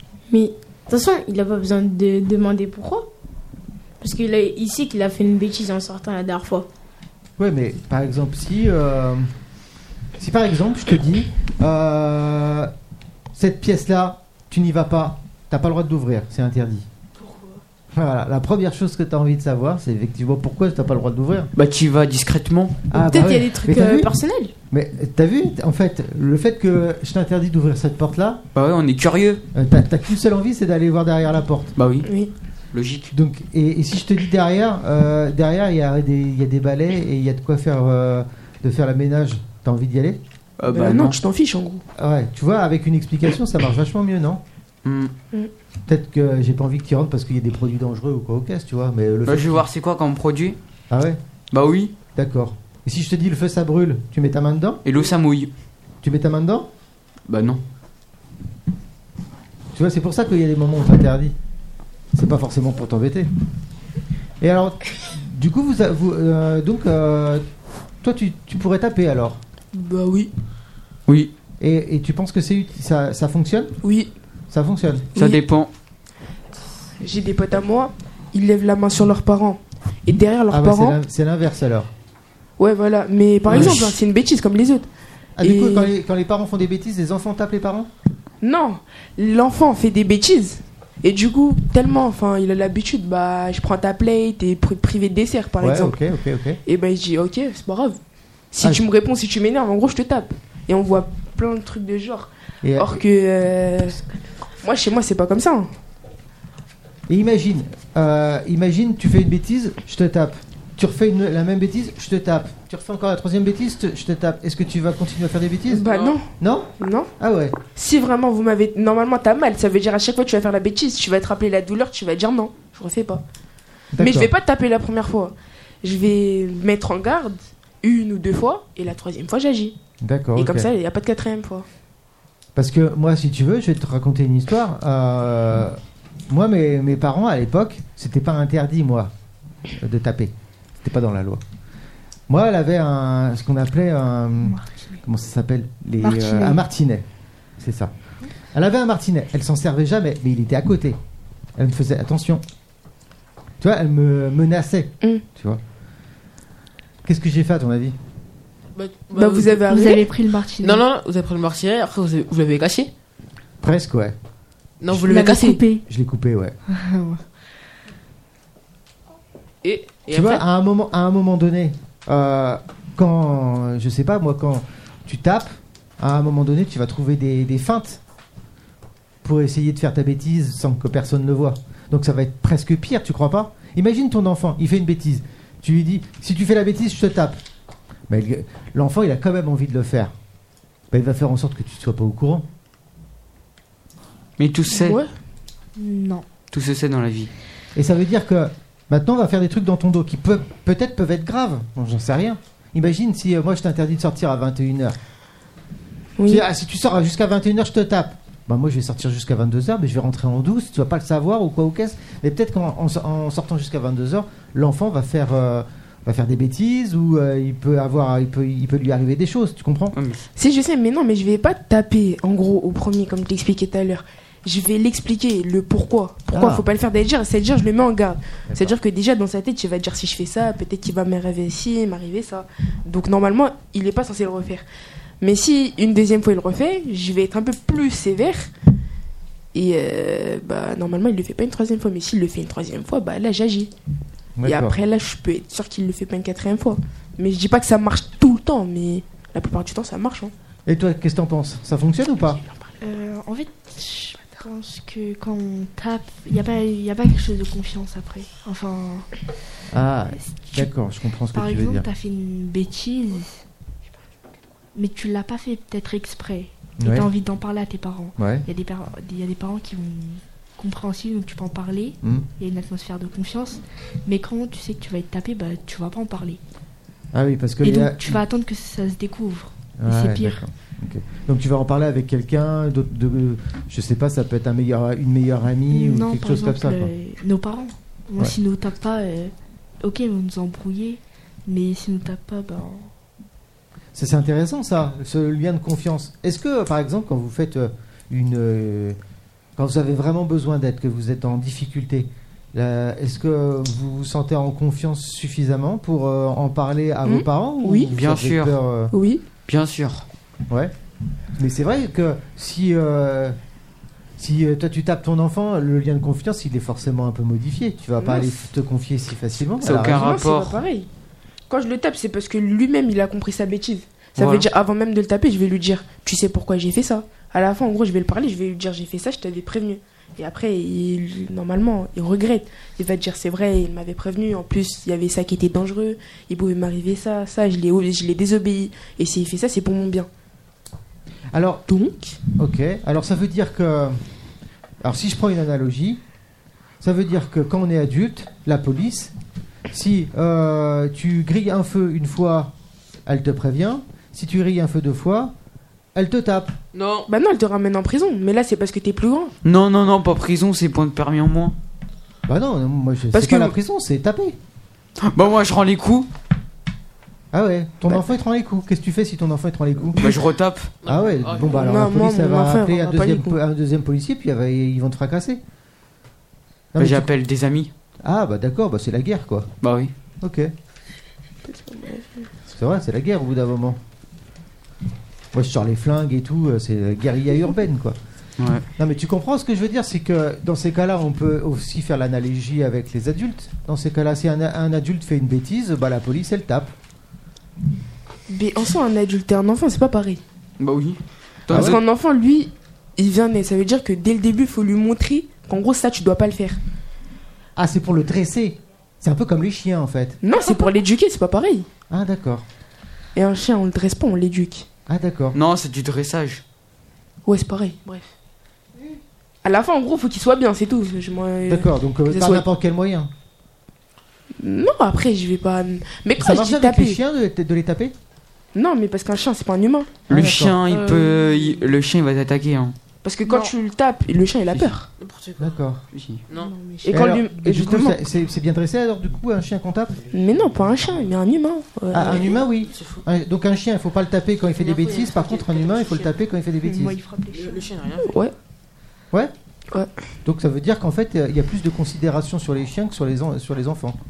Mais de toute façon, il a pas besoin de demander pourquoi. Parce qu'il a- il sait qu'il a fait une bêtise en sortant la dernière fois. Ouais, mais par exemple, si. euh, si par exemple, je te dis, euh, cette pièce-là, tu n'y vas pas, t'as pas le droit de l'ouvrir, c'est interdit. Pourquoi Voilà, la première chose que tu as envie de savoir, c'est effectivement pourquoi t'as pas le droit de l'ouvrir. Bah, tu y vas discrètement. Ah, Peut-être qu'il bah y ouais. a des Mais trucs t'as euh, vu personnels. Mais euh, t'as vu, en fait, le fait que je t'interdis d'ouvrir cette porte-là, Bah, ouais, on est curieux. euh, t'as t'as qu'une seule envie, c'est d'aller voir derrière la porte. Bah, oui. Oui. Logique. Donc, et, et si je te dis derrière, euh, derrière il y, a des- il y a des balais et il y a de quoi faire euh, de faire la ménage. T'as envie d'y aller Euh, bah, non, tu t'en fiches en gros. Ouais, tu vois, avec une explication, ça marche vachement mieux, non Hmm. Peut-être que j'ai pas envie que tu rentres parce qu'il y a des produits dangereux ou quoi au caisse, tu vois. Mais le Bah, fait- je vais voir c'est quoi comme produit. Ah ouais Bah oui. D'accord. Et si je te dis le feu ça brûle, tu mets ta main dedans Et l'eau, ça mouille. Tu mets ta main dedans Bah, non. Tu vois, c'est pour ça qu'il y a des moments où on t'interdit. C'est pas forcément pour t'embêter. Et alors, du coup, vous, a- vous euh, donc, euh, toi, tu, tu pourrais taper alors Bah oui. Oui. Et, et tu penses que c'est ut- ça, ça fonctionne Oui. Ça fonctionne. Ça Oui. dépend. J'ai des potes à moi, ils lèvent la main sur leurs parents. Et derrière leurs Ah bah, c'est parents. l'in- c'est l'inverse alors. Ouais, voilà. Mais par Ouais. exemple, hein, c'est une bêtise comme les autres. Ah, du Et- coup, quand les, quand les parents font des bêtises, les enfants tapent les parents Non, l'enfant fait des bêtises. Et du coup, tellement, enfin, il a l'habitude, bah, je prends ta plate et pri- privé de dessert, par Ouais, exemple. ok, ok, ok. Et ben, je dis, ok, c'est pas grave. Si Ah, tu je- me réponds, si tu m'énerves, en gros, je te tape. Et on voit plein de trucs de genre. Et- Or que, euh, moi, chez moi, c'est pas comme ça. hein. Et imagine, euh, imagine, tu fais une bêtise, je te tape. Tu refais une- la même bêtise, je te tape. Tu refais encore la troisième bêtise, je te- je te tape. Est-ce que tu vas continuer à faire des bêtises Bah, non. Non Non Ah ouais. Si vraiment vous m'avez. Normalement, t'as mal. Ça veut dire à chaque fois que tu vas faire la bêtise, tu vas te rappeler la douleur, tu vas dire non, je refais pas. Mais je D'accord. vais pas te taper la première fois. Je vais mettre en garde une ou deux fois, et la troisième fois, j'agis. D'accord. Et ok. comme ça, il n'y a pas de quatrième fois. Parce que moi, si tu veux, je vais te raconter une histoire. Euh, moi, mes, mes parents, à l'époque, c'était pas interdit, moi, de taper. C'était pas dans la loi. Moi, elle avait un, ce qu'on appelait un. Comment ça s'appelle Les, euh, Martinet. Un martinet. C'est ça. Elle avait un martinet. Elle s'en servait jamais, mais il était à côté. Elle me faisait attention. Tu vois, elle me menaçait. Mm. Tu vois. Qu'est-ce que j'ai fait à ton avis Bah, Bah, vous avez Vous avez pris le martinet. Non, non, non, vous avez pris le martinet, après vous avez- vous l'avez caché. Presque, ouais. Non, vous Vous l'avez l'avez cassé. coupé. Je l'ai coupé, Ah ouais. Et, et tu vois, après à un moment, à un moment donné, euh, quand, je sais pas moi, quand tu tapes, à un moment donné, tu vas trouver des, des feintes pour essayer de faire ta bêtise sans que personne ne voit. Donc ça va être presque pire, tu crois pas Imagine ton enfant, il fait une bêtise. Tu lui dis, si tu fais la bêtise, je te tape. Mais le- l'enfant, il a quand même envie de le faire. Ben, il va faire en sorte que tu ne sois pas au courant. Mais tout se sait. Non. Tout se sait dans la vie. Et ça veut dire que maintenant, on va faire des trucs dans ton dos qui peut- peut-être peuvent être graves. Bon, J'en sais rien. Imagine si euh, moi je t'interdis de sortir à 21h. Tu dis, ah, si tu sors à- jusqu'à 21h, je te tape. Bah, moi je vais sortir jusqu'à 22h, mais je vais rentrer en douce, tu vas pas le savoir ou quoi ou qu'est-ce. Mais peut-être qu'en en so- en sortant jusqu'à 22h, l'enfant va faire. euh, va faire des bêtises ou euh, il peut avoir il peut il peut lui arriver des choses tu comprends Si je sais, mais non, mais je vais pas te taper en gros au premier comme je t'expliquais tout à l'heure. Je vais l'expliquer le pourquoi. Pourquoi Ah. faut pas le faire déjà C'est-à-dire je le mets en garde. C'est-à-dire que déjà dans sa tête, tu vas dire si je fais ça, peut-être qu'il va m'arriver ci, m'arriver ça. Donc normalement, il est pas censé le refaire. Mais si une deuxième fois il le refait, je vais être un peu plus sévère. Et euh, bah, normalement, il le fait pas une troisième fois. Mais s'il le fait une troisième fois, bah, là, j'agis. Et D'accord. après, là, je peux être sûr qu'il le fait pas une quatrième fois. Mais je dis pas que ça marche tout le temps, mais la plupart du temps, ça marche. hein. Et toi, qu'est-ce que t'en penses Ça fonctionne ou pas Euh, en fait, je pense que quand on tape, il n'y a, pas- y a pas quelque chose de confiance après. Enfin, Ah, d'accord, je comprends ce que par tu veux exemple, dire. tu as fait une bêtise, mais tu l'as pas fait peut-être exprès. Et Ouais. tu as envie d'en parler à tes parents. Il Ouais. y, a des par- y a des parents qui vont compréhensibles, donc tu peux en parler. Il Mm. y a une atmosphère de confiance. Mais quand tu sais que tu vas être tapé, bah, tu vas pas en parler. Ah oui, parce que les- Et donc, tu vas attendre que ça se découvre. Et Ouais, c'est pire. d'accord. Ok. Donc tu vas en parler avec quelqu'un, d'autre- de, je sais pas, ça peut être un meilleur, une meilleure amie ou non, quelque par chose exemple, comme ça. quoi. euh, nos parents. Moi, Ouais. s'ils nous tapent pas, euh, ok, ils vont nous embrouiller. Mais s'ils nous tapent pas, ben. Ça, c'est intéressant, ça, ce lien de confiance. Est-ce que, par exemple, quand vous faites euh, une. euh, quand vous avez vraiment besoin d'aide, que vous êtes en difficulté, là, est-ce que vous vous sentez en confiance suffisamment pour euh, en parler à Hmm vos parents ou Oui. vous Bien avez sûr. peur, euh, Oui. Bien sûr. Ouais. Mais c'est vrai que si. euh, si euh, toi tu tapes ton enfant, le lien de confiance il est forcément un peu modifié. Tu vas pas Non, aller c'est- te confier si facilement. Ça Elle a aucun raison. Moi, c'est pas rapport. pareil. Quand je le tape, c'est parce que lui-même, il a compris sa bêtise. Ça Voilà. veut dire, avant même de le taper, je vais lui dire, tu sais pourquoi j'ai fait ça. À la fin, en gros, je vais le parler, je vais lui dire, j'ai fait ça, je t'avais prévenu. Et après, il, normalement, il regrette. Il va te dire, c'est vrai, il m'avait prévenu. En plus, il y avait ça qui était dangereux. Il pouvait m'arriver ça, ça, je l'ai, je l'ai désobéi. Et s'il fait ça, c'est pour mon bien. Alors donc. Ok. Alors ça veut dire que. Alors si je prends une analogie, ça veut dire que quand on est adulte, la police, si euh, tu grilles un feu une fois, elle te prévient. Si tu grilles un feu deux fois, elle te tape. Non. Bah non, elle te ramène en prison. Mais là, c'est parce que t'es plus grand. Non, non, non, pas prison, c'est point de permis en moins. Bah non, moi je Parce c'est pas que- la prison, c'est taper. Bah moi je rends les coups, Ah ouais, ton enfant il te rend les coups. Qu'est-ce que tu fais si ton enfant il te rend les coups bah je retape. Ah ouais, bon bah alors Non, la police moi, elle mon va enfant, il appeler rend un pas les deuxième, coups. un deuxième policier puis elle va- ils vont te fracasser. Non, Bah, mais tu- j'appelle des amis. Ah bah d'accord, bah c'est la guerre quoi. Bah oui. Ok. C'est vrai, c'est la guerre au bout d'un moment. Moi, je sors les flingues et tout, euh, c'est la guérilla urbaine, quoi. Ouais. Non, mais tu comprends ce que je veux dire, c'est que dans ces cas-là, on peut aussi faire l'analogie avec les adultes. Dans ces cas-là, si un, un adulte fait une bêtise, bah la police, elle tape. Mais en soi, un adulte et un enfant, c'est pas pareil. Ah Bah oui. Ah, Parce qu'un enfant, lui, il vient naître. Ça veut dire que dès le début, il faut lui montrer qu'en gros, ça, tu dois pas le faire. Ah, c'est pour le dresser. C'est un peu comme les chiens, en fait. Non, c'est pour l'éduquer, c'est pas pareil. Ah, d'accord. Et un chien, on le dresse pas, on l'éduque. Ah, d'accord. Non, c'est du dressage. Ah, Ouais, c'est pareil, bref. À la fin, en gros, faut qu'il soit bien, c'est tout. Je m'en- D'accord, donc que euh, ce par soit- n'importe quel moyen. Non, après, je vais pas. Mais quand Ça je marche dis avec les taper. chiens de, de les taper Non, mais parce qu'un chien, c'est pas un humain. Le chien, il Euh, peut, il- le chien, il va t'attaquer. Hein. Parce que quand tu le tapes, le chien, il a peur. D'accord. Non. Et quand alors- lui- et du coup, justement- ça- c'est c'est bien dressé, alors, du coup, un chien qu'on tape Mais non, pas un chien, mais un humain. Ouais. Ah, un humain, oui. Un- donc un chien, il faut pas le taper quand il fait des bêtises. Par contre, un humain, il faut le taper quand il fait des bêtises. Moi, il frappe les chiens. Le chien n'a rien Ouais. Ouais Ouais. Donc ça veut dire qu'en fait, euh, il y a plus de considération sur les chiens que sur les, en- sur les enfants.